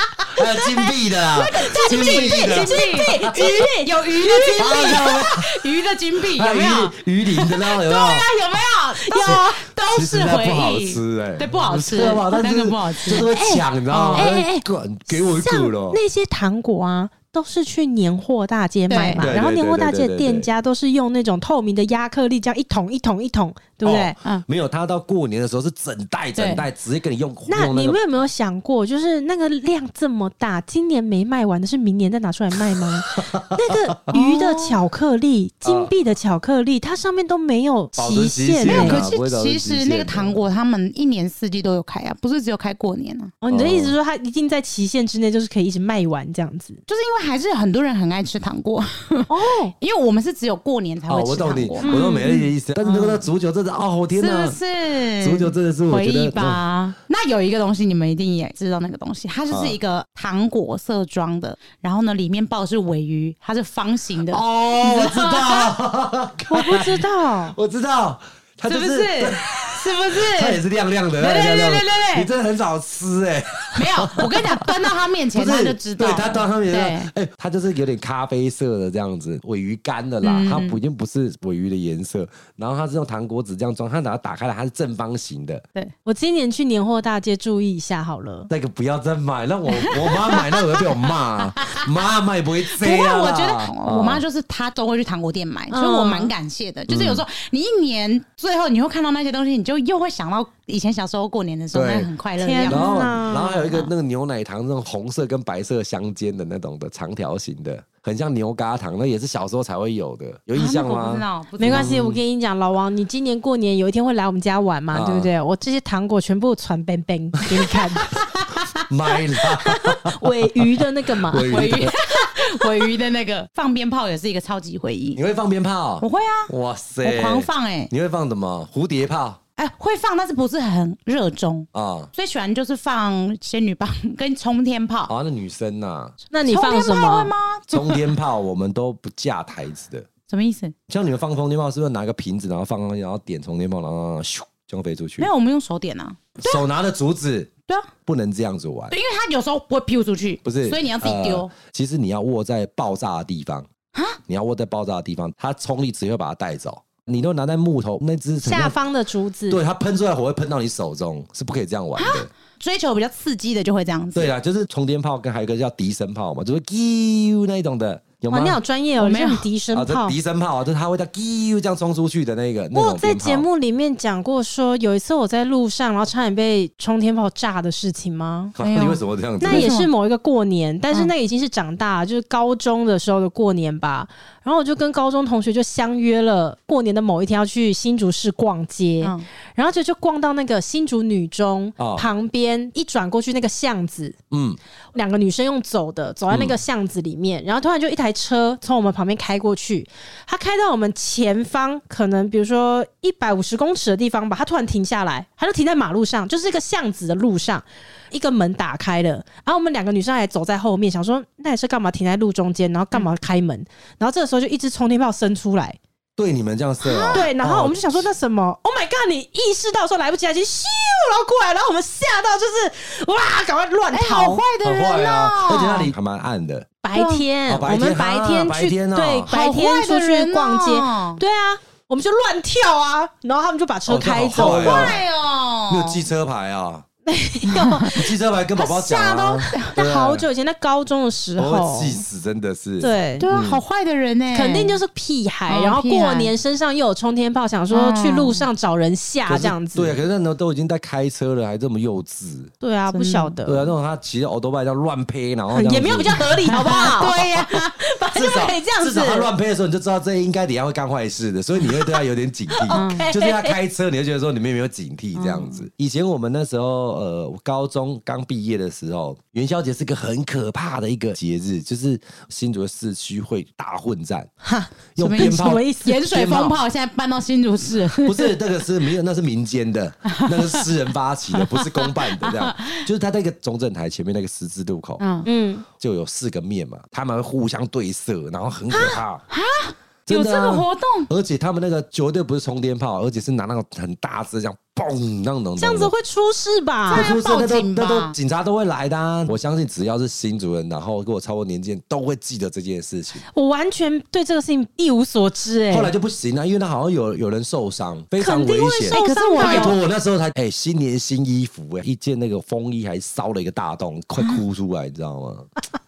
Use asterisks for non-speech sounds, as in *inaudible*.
还有金 *laughs* 币的啦，金币的，币，金币有鱼的金 *laughs* 币，鱼的金币有没有？啊鱼鱼鳞的那种有没有？啊，有没有？有，都其实是那回不好忆。吃哎，对不好吃对吧？但那是个不好吃就是会抢，你知道吗？哎哎哎管给我一个像了。那些糖果啊，都是去年货大街买嘛，对然后对对年货对大对街的对店对家都是用那种透明的亚克力，这样一桶一桶一桶，对不对哦？嗯没有，他到过年的时候是整袋整袋，直接给你用那用你个们有没有想过，就是那个量这么大，今年没卖完的是明年再拿出来卖 *laughs* 吗？那个鱼的巧克力、金币的巧克力，它上面都没有哦保存期期限限没有，啊可欸。不会导是致其极实限那的个糖果他们一年四季都有开啊，不是只有开过年啊，哦，你的意思是说它一定在期限之内，就是可以一直卖完这样子？就是因为还是很多人很爱吃糖果，哦，因为我们是只有过年才哦会，我吃懂糖你，果，嗯我懂美乐的意思。但是那个足球真的，哦，天是哪不！是？足球真的是我回觉忆得吧。那有一个东西你们一定也知道，那个东西它啊就是一个糖果色装的，然后呢里面包的是尾鱼，它是方形的。哦，我知道，。*laughs* 我不知道 *laughs* 我知道，他是就不是？是不它也是？是亮亮的，对对亮亮的对对对对你真的很少吃哎、 *laughs* 没有，我跟你讲，端到他面 *laughs* 不前是他就知道了。对，它到上面，对哎、它就是有点咖啡色的这样子，尾鱼干的啦，嗯它不已经不是尾鱼的颜色，然后它是用糖果纸这样装，它把它打开来，它是正方形的，我今年去年货大街注意一下好了。那个不要再买，那我 *laughs* 我妈买那我会被我 *laughs* 骂，妈妈也不会不这过样啦。我觉得我妈啊就是她都会去糖果店买，嗯所以我蛮感谢的。就是有嗯时候你一年最后你会看到那些东西，你就又会想到以前小时候过年的时候对啊那很快乐的天样然子。后，呐然后还有一个那个牛奶糖，那种红色跟白色相间的那种的长条形的，很像牛轧糖，那也是小时候才会有的，有印啊象那个我不知吗？道，不知道没关系，我跟你讲，老王，你今年过年有一天会来我们家玩嘛，嗯啊对不对？我这些糖果全部传 bang bang 给你 *laughs* 看，买啦，尾鱼的那个嘛，尾鱼的，尾鱼的那个放鞭炮也是一个超级回忆你。会放鞭炮我？会啊，哇塞，我狂放哎、你会放什么？蝴蝶炮哎、会放，但是不是很热衷。啊？最喜欢就是放仙女棒跟冲天炮。啊，那女生呐、哦那你放什冲天炮会么？吗？冲天炮我们都不架台子的，什么意思？像你们放充电炮，是不是拿一个瓶子，然后放上去，然后点充电炮，然后咻就飞出去？没有，我们用手点啊。 *laughs* 手拿着竹子，对啊，不能这样子玩对，。因为它有时候不会飘出去，不是，所以你要自己丢啊呃。其实你要握在爆炸的地方你要握在爆炸的地方，它冲力只会把它带走。你都拿在木头那只怎么下样，方的竹子，对它喷出来火会喷到你手中，是不可以这样玩啊的。追求比较刺激的就会这样子。对啦，啊就是充电炮跟还有一个叫笛声炮嘛，就是 “giu” 那一种的，有哇，吗？你好专业哦，我没有像笛声啊，炮这。笛声炮，就是它会叫 “giu” 这样冲出去的那个。那我种有在鞭炮节目里面讲过说有一次我在路上，然后差点被冲天炮炸的事情吗？啊没有 *laughs* 你为什么这样子？嗯那也是某一个过年，但是那个已经是长大，就是高中的时候的过年吧。然后我就跟高中同学就相约了过年的某一天要去新竹市逛街，嗯，然后就就逛到那个新竹女中、哦旁边，一转过去那个巷子，嗯，两个女生用走的走在那嗯个巷子里面，然后突然就一台车从我们旁边开过去，它开到我们前方可能比如说一百五十公尺的地方吧，它突然停下来，它就停在马路上，就是一个巷子的路上，一个门打开了，然后我们两个女生还走在后面，想说那也是干嘛停在路中间，然后干嘛开门，然后这个时候就一支冲天炮伸出来，对你们这样射啊哦。对，然后我们哦就想说那什么，Oh my god！你意识到说来不及，就咻，然后过来，然后我们吓到就是哇，赶快乱哎，逃。好坏的很人坏啊，哦，而且那里还蛮暗的。白天，哦白我们天白啊天白去，天哦对，白啊好天坏出的去人逛街，哦对啊，我们就乱跳啊，然后他们就把车哦这开好走坏了。哦坏哦，没有记车牌啊？没有，记车牌跟宝宝讲啊。对那啊好，久以前，在高中的时我候会，气死，真的是。，对。嗯对啊，好坏的人呢，肯定就是屁孩，哦然后屁过孩嗯年身上又有冲天炮，想说去路上找人吓这样子。对啊，可是那时候都已经在开车了，还这么幼稚。对啊，不晓得对啊，那种他骑着欧多拜这样乱呸，然后这样子也没有比较合理，好不好？啊 *laughs* 嗯对啊呀， *laughs* 反正至就不少可以这样至少他子。乱配的时候，你就知道这应该等一下会干坏事的，所以你会对他有点警 *laughs* 哦惕。就是他开车，你就觉得说你们有没有警惕这样嗯子。以前我们那时候，呃，我高中刚毕业的时候，元宵节是个很可怕的一个节日，就是新竹的市区会大混战，用鞭炮。思盐水风炮现在搬到新竹市，不是那个是没有，那是民间 *laughs* 的，那是私人发起的，不是公办的。这样就是他那个中正台前面那个十字路口，嗯，嗯，就有四个面嘛，他们会互相对射，然后很可怕啊！有这真的啊个活动，而且他们那个绝对不是冲天炮，而且是拿那种很大只这样嘣那种这样子。会出事吧这？不是当然那要报都警吧那都警察都会来的、啊，我相信只要是新主人，然后跟我超过年纪的人都会记得这件事情。我完全对这个事情一无所知哎、后来就不行了、啊因为那好像有有人受伤，非常肯危定会险。受哎可是伤我的拜有托，我那时候才哎、新年新衣服哎、一件那个风衣还烧了一个大洞，快哭出来，你知道吗？